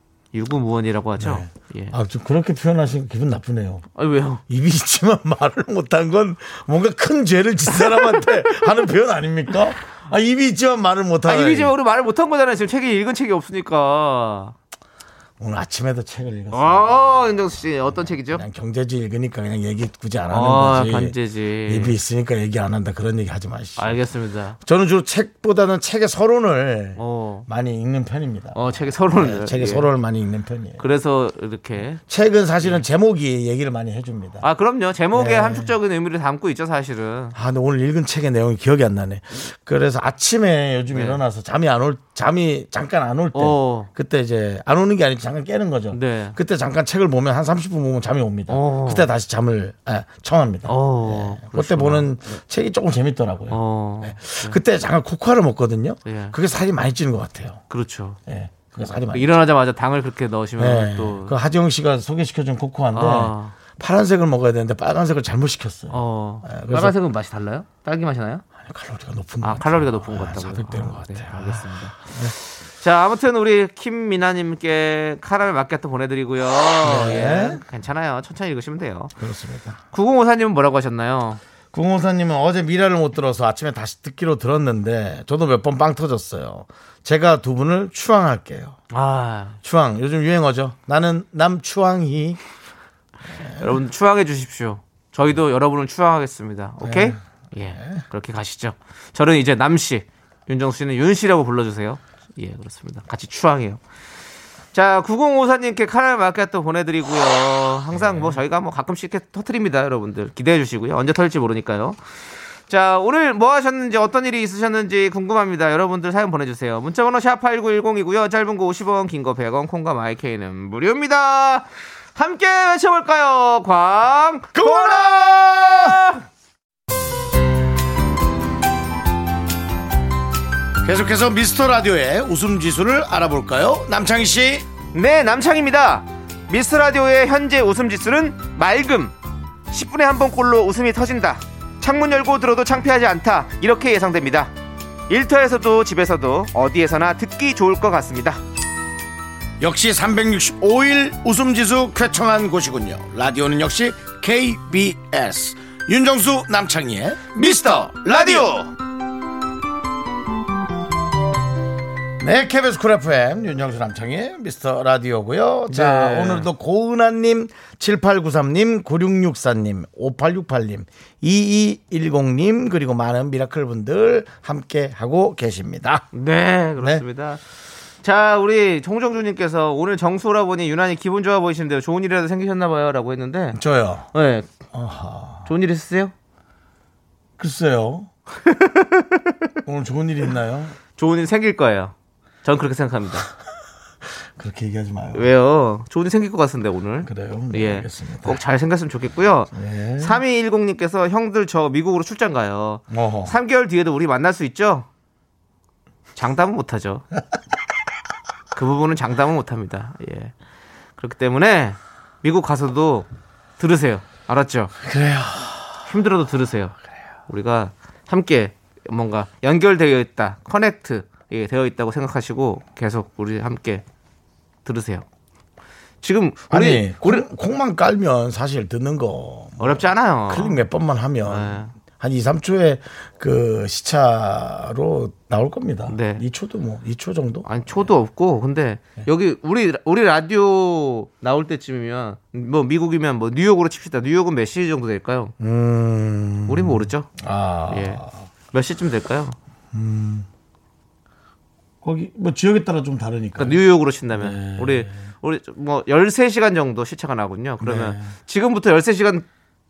유구무원이라고 하죠? 예. 아, 좀 그렇게 표현하시면 기분 나쁘네요. 아니, 왜요? 입이 있지만 말을 못한 건 뭔가 큰 죄를 짓 사람한테 하는 표현 아닙니까? 아, 입이 있지만 말을 아, 못하는. 이미 지금 우리 말을 못한 거잖아요. 지금 책이 읽은 책이 없으니까. 오늘 아침에도 책을 읽었어. 아, 윤정수 씨 어떤 책이죠? 그냥 경제지 읽으니까 그냥 얘기 굳이 안 하는 아, 거지. 관제지. 입이 있으니까 얘기 안 한다 그런 얘기 하지 마시죠. 알겠습니다. 저는 주로 책보다는 책의 서론을 어, 많이 읽는 편입니다. 어 책의 서론을. 네, 책의 예. 서론을 많이 읽는 편이에요. 그래서 이렇게. 책은 사실은 제목이 얘기를 많이 해줍니다. 아, 그럼요. 제목에 네. 함축적인 의미를 담고 있죠, 사실은. 아, 근데 오늘 읽은 책의 내용이 기억이 안 나네. 그래서 아침에 요즘 네. 일어나서 잠이 안 올, 잠이 잠깐 안 올 때, 어. 그때 이제 안 오는 게 아니고 잠깐 깨는 거죠. 네. 그때 잠깐 책을 보면 한 30분 보면 잠이 옵니다. 어. 그때 다시 잠을 아, 청합니다. 어. 그때 보는 책이 조금 재밌더라고요. 어. 네. 그때 잠깐 코코아를 먹거든요. 예. 그게 살이 많이 찌는 것 같아요. 그렇죠. 예. 그게 살이 많이. 일어나자마자 당을 그렇게 넣으시면 네. 또. 그 하지영 씨가 소개시켜준 코코아인데 아. 파란색을 먹어야 되는데 빨간색을 잘못 시켰어요. 어. 네, 그래서- 빨간색은 맛이 달라요? 딸기 맛이 나요? 칼로리가 높은 것 아, 같아요. 칼로리가 높은 것 아, 같다고요. 자극되는 아, 것 네, 같아요. 네. 알겠습니다. 자, 아무튼 우리 김미나님께 카라멜 마켓도 보내드리고요. 네. 예, 괜찮아요. 천천히 읽으시면 돼요. 그렇습니다. 9054님은 뭐라고 하셨나요? 구공사님은 어제 미라를 못 들어서 아침에 다시 듣기로 들었는데 저도 몇 번 빵 터졌어요. 제가 두 분을 추앙할게요. 아, 추앙 요즘 유행어죠. 나는 남추앙이 여러분 추앙해 주십시오. 저희도 여러분을 추앙하겠습니다. 오케이? 예, 그렇게 가시죠. 저는 이제 남씨, 윤정수 씨는 윤씨라고 불러주세요. 예, 그렇습니다. 같이 추앙해요. 자, 9054님께 카라멜 마켓도 보내드리고요. 항상 뭐 저희가 뭐 가끔씩 이렇게 터트립니다, 여러분들. 기대해 주시고요. 언제 터질지 모르니까요. 자, 오늘 뭐 하셨는지 어떤 일이 있으셨는지 궁금합니다. 여러분들 사연 보내주세요. 문자번호 샵8910이고요. 짧은 거 50원, 긴 거 100원, 콩과 마이케이는 무료입니다. 함께 외쳐볼까요? 광, 고라! 계속해서 미스터 라디오의 웃음 지수를 알아볼까요? 남창희 씨. 네, 남창입니다. 미스 라디오의 현재 웃음 지수는 맑음. 10분에 한 번꼴로 웃음이 터진다. 창문 열고 들어도 창피하지 않다. 이렇게 예상됩니다. 일터에서도 집에서도 어디에서나 듣기 좋을 것 같습니다. 역시 365일 웃음지수 쾌청한 곳이군요. 라디오는 역시 KBS. 윤정수 남창희의 미스터 라디오. 네, KBS 쿨 FM 윤정수 남창희의 미스터 라디오고요. 자, 네. 오늘도 고은아님, 7893님, 9664님, 5868님, 2210님 그리고 많은 미라클 분들 함께 하고 계십니다. 네, 그렇습니다. 자, 우리 홍정주님께서 오늘 정수라 보니 유난히 기분 좋아 보이시는데요. 좋은 일이라도 생기셨나봐요. 라고 했는데. 저요. 네. 좋은 일 있으세요? 글쎄요. 오늘 좋은 일 있나요? 좋은 일 생길 거예요. 전 그렇게 생각합니다. 그렇게 얘기하지 마요. 왜요? 좋은 일 생길 것 같은데, 오늘. 그래요? 네, 예. 알겠습니다. 꼭 잘 생겼으면 좋겠고요. 예. 3210님께서 형들 저 미국으로 출장 가요. 어허. 3개월 뒤에도 우리 만날 수 있죠? 장담은 못하죠. 그 부분은 장담은 못합니다. 예. 그렇기 때문에 미국 가서도 들으세요. 알았죠? 그래요. 힘들어도 들으세요. 우리가 함께 뭔가 연결되어 있다, 커넥트 예, 되어 있다고 생각하시고 계속 우리 함께 들으세요. 지금 우리 아니, 우리 콩만 깔면 사실 듣는 거 어렵지 않아요. 클릭 몇 번만 하면 네. 한 2, 3초의 그 시차로 나올 겁니다. 네. 2초도 뭐 2초 정도? 아니 초도 네. 없고 근데 여기 우리 우리 라디오 나올 때쯤이면 뭐 미국이면 뭐 뉴욕으로 칩시다. 뉴욕은 몇 시 정도 될까요? 음. 우리 모르죠. 아. 예. 몇 시쯤 될까요? 음. 거기 뭐 지역에 따라 좀 네. 다르니까. 그러니까 뉴욕으로 친다면 우리 우리 뭐 13시간 정도 시차가 나군요. 그러면 네. 지금부터 13시간